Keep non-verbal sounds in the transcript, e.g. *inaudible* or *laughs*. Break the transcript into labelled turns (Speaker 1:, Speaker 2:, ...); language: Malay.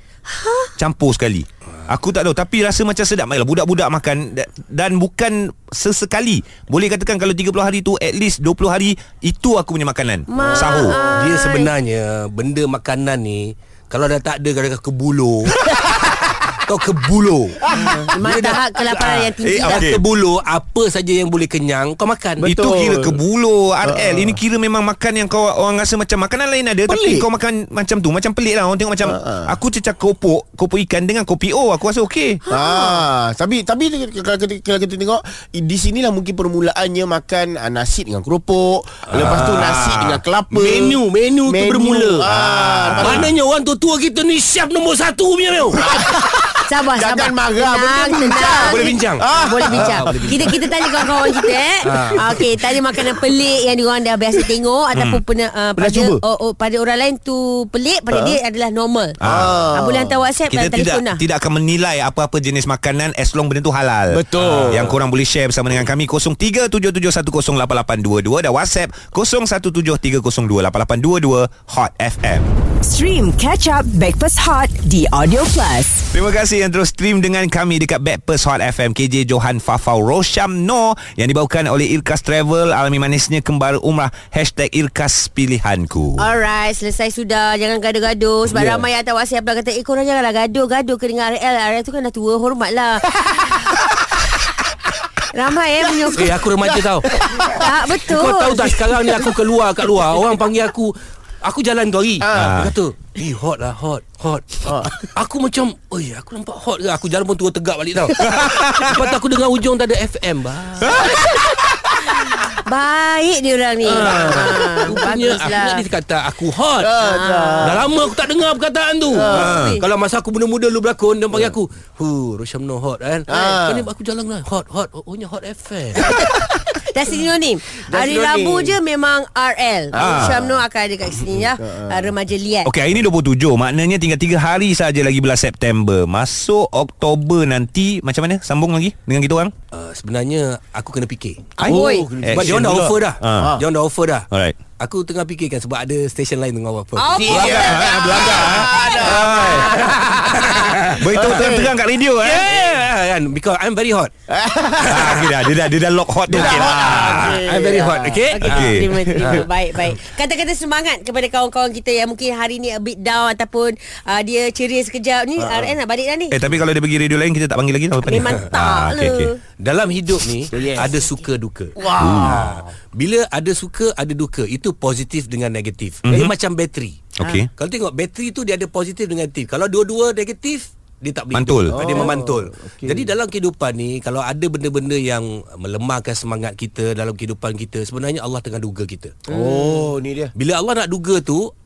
Speaker 1: Campur sekali Aku tak tahu Tapi rasa macam sedap. Baiklah budak-budak makan. Da- Dan bukan sesekali. Boleh katakan Kalau 30 hari tu At least 20 hari Itu aku punya makanan.
Speaker 2: Ma-
Speaker 1: Sahur.
Speaker 3: Dia sebenarnya Benda makanan ni Kalau dah tak ada Kadang-kadang kebuluh *laughs* Kau
Speaker 2: Memang tahap kelaparan yang tinggi
Speaker 1: Eh.
Speaker 3: Dah. kebuluh Apa saja yang boleh kenyang Kau makan.
Speaker 1: Itu kira kebulu RL Ini kira memang makan yang kau Orang rasa macam Makanan lain ada Tapi
Speaker 4: Pelik.
Speaker 1: kau makan macam tu Macam pelik lah. Orang tengok macam Aku cecah kopok Kopok ikan dengan kopi O Aku rasa okey.
Speaker 4: Ah, tapi tapi kalau kita, kalau kita tengok di sinilah mungkin permulaannya makan ah, nasi dengan keropok, lepas tu nasi dengan kelapa.
Speaker 3: Menu Menu, tu bermula.
Speaker 4: Ah,
Speaker 3: Maknanya orang tua-tua kita ni Chef nombor satu punya Mel *laughs*
Speaker 2: Sabar,
Speaker 4: Jangan
Speaker 2: sabar.
Speaker 4: marah,
Speaker 2: Tenang,
Speaker 4: bincang.
Speaker 3: Boleh bincang?
Speaker 2: Ah, boleh bincang.
Speaker 3: Ah, boleh bincang.
Speaker 2: Kita kita tanya kawan-kawan kita eh. Ah. Okey, tanya makanan pelik yang diorang dah biasa tengok ataupun pernah uh,
Speaker 4: Pernah
Speaker 2: pada
Speaker 4: cuba?
Speaker 2: oh, oh, pada orang lain tu pelik, pada dia adalah normal. Ah. boleh hantar WhatsApp
Speaker 1: Kita
Speaker 2: dan
Speaker 1: tidak
Speaker 2: telefon lah.
Speaker 1: tidak akan menilai apa-apa jenis makanan as long benda tu halal.
Speaker 4: Betul.
Speaker 1: Yang korang boleh share bersama dengan kami 0377108822 dan WhatsApp 0173028822 Hot FM.
Speaker 5: Stream Catch Up Backpass Hot di Audio Plus.
Speaker 1: Terima kasih yang terus stream dengan kami dekat Backpast Hot FM KJ Johan Fafau Rosham No yang dibawakan oleh Irkas Travel alami manisnya kembar umrah Hashtag Irkas Pilihanku
Speaker 2: Alright, selesai sudah. Jangan gaduh-gaduh. Sebab yeah. Ramai yang hantar WhatsApp pula kata, eh korang janganlah gaduh-gaduh ke dengan RL. RL tu kan dah tua, hormatlah. *laughs* ramai eh menyokong.
Speaker 3: Eh aku remaja *laughs* tau
Speaker 2: tak, betul.
Speaker 3: Kau tahu tak sekarang ni aku keluar kat luar Orang panggil aku Aku jalan tu hari.
Speaker 1: Ah.
Speaker 3: Dia kata Eh hot lah hot Hot. Aku macam Oi aku nampak hot ke? Aku jalan pun turun tegak balik tau. Lepas tu aku dengar ujung tak ada FM bah. *laughs*
Speaker 2: Baik dia orang ni. Ah,
Speaker 3: Rupanya aku
Speaker 2: baguslah.
Speaker 3: ni kata aku hot.
Speaker 2: Ah.
Speaker 3: Dah. Lama aku tak dengar perkataan tu.
Speaker 2: Ah.
Speaker 3: Kalau masa aku muda-muda lu berlakon Dia panggil aku Hu Rosyamno hot kan
Speaker 4: Ah.
Speaker 3: Kali aku jalan lah. Hot hot. Oh nya hot FM *laughs*
Speaker 2: Dah sinonim Hari. Rabu je memang RL
Speaker 1: Ah.
Speaker 2: Syamno akan ada kat sini ya ah, Remaja liat
Speaker 1: Okey, hari ni 27. Maknanya tinggal 3 hari saja lagi bulan September. Masuk Oktober nanti macam mana? Sambung lagi dengan kita orang?
Speaker 3: uh, Sebenarnya Aku kena fikir
Speaker 2: Oi.
Speaker 3: Sebab dia orang dah offer dah
Speaker 1: Ah.
Speaker 3: Dia orang dah offer dah
Speaker 1: Alright.
Speaker 3: Aku tengah fikirkan Sebab ada stesen lain tengah offer
Speaker 2: Oh,
Speaker 1: Belanda. *laughs* Beritahu terang-terang kat radio eh.
Speaker 3: Yeah kan Because I'm very hot *laughs*
Speaker 1: Ah, okay dah, dia dah dia dah lock hot tu. Okey lah.
Speaker 3: I'm very hot Okay,
Speaker 2: Okay,
Speaker 1: Okey.
Speaker 2: Terima, terima. Baik, baik. Kata-kata semangat kepada kawan-kawan kita yang mungkin hari ni a bit down ataupun uh, dia ceria sekejap ni. RN nak balik dah ni.
Speaker 1: Eh tapi kalau dia pergi radio lain kita tak panggil lagi tau ni.
Speaker 2: Memang tak
Speaker 1: Ah, okey.
Speaker 2: lah.
Speaker 3: Dalam hidup ni
Speaker 4: Yes.
Speaker 3: Ada suka duka wow. Bila ada suka Ada duka Itu positif dengan negatif mm-hmm. Dia macam bateri
Speaker 1: Okey.
Speaker 3: Kalau tengok bateri tu Dia ada positif dengan negatif Kalau dua-dua negatif dia tak boleh
Speaker 1: Mantul.
Speaker 3: hidup. Dia memantul
Speaker 4: okey.
Speaker 3: Jadi dalam kehidupan ni Kalau ada benda-benda yang Melemahkan semangat kita Dalam kehidupan kita Sebenarnya Allah tengah duga kita
Speaker 4: Oh, ni dia.
Speaker 3: Bila Allah nak duga tu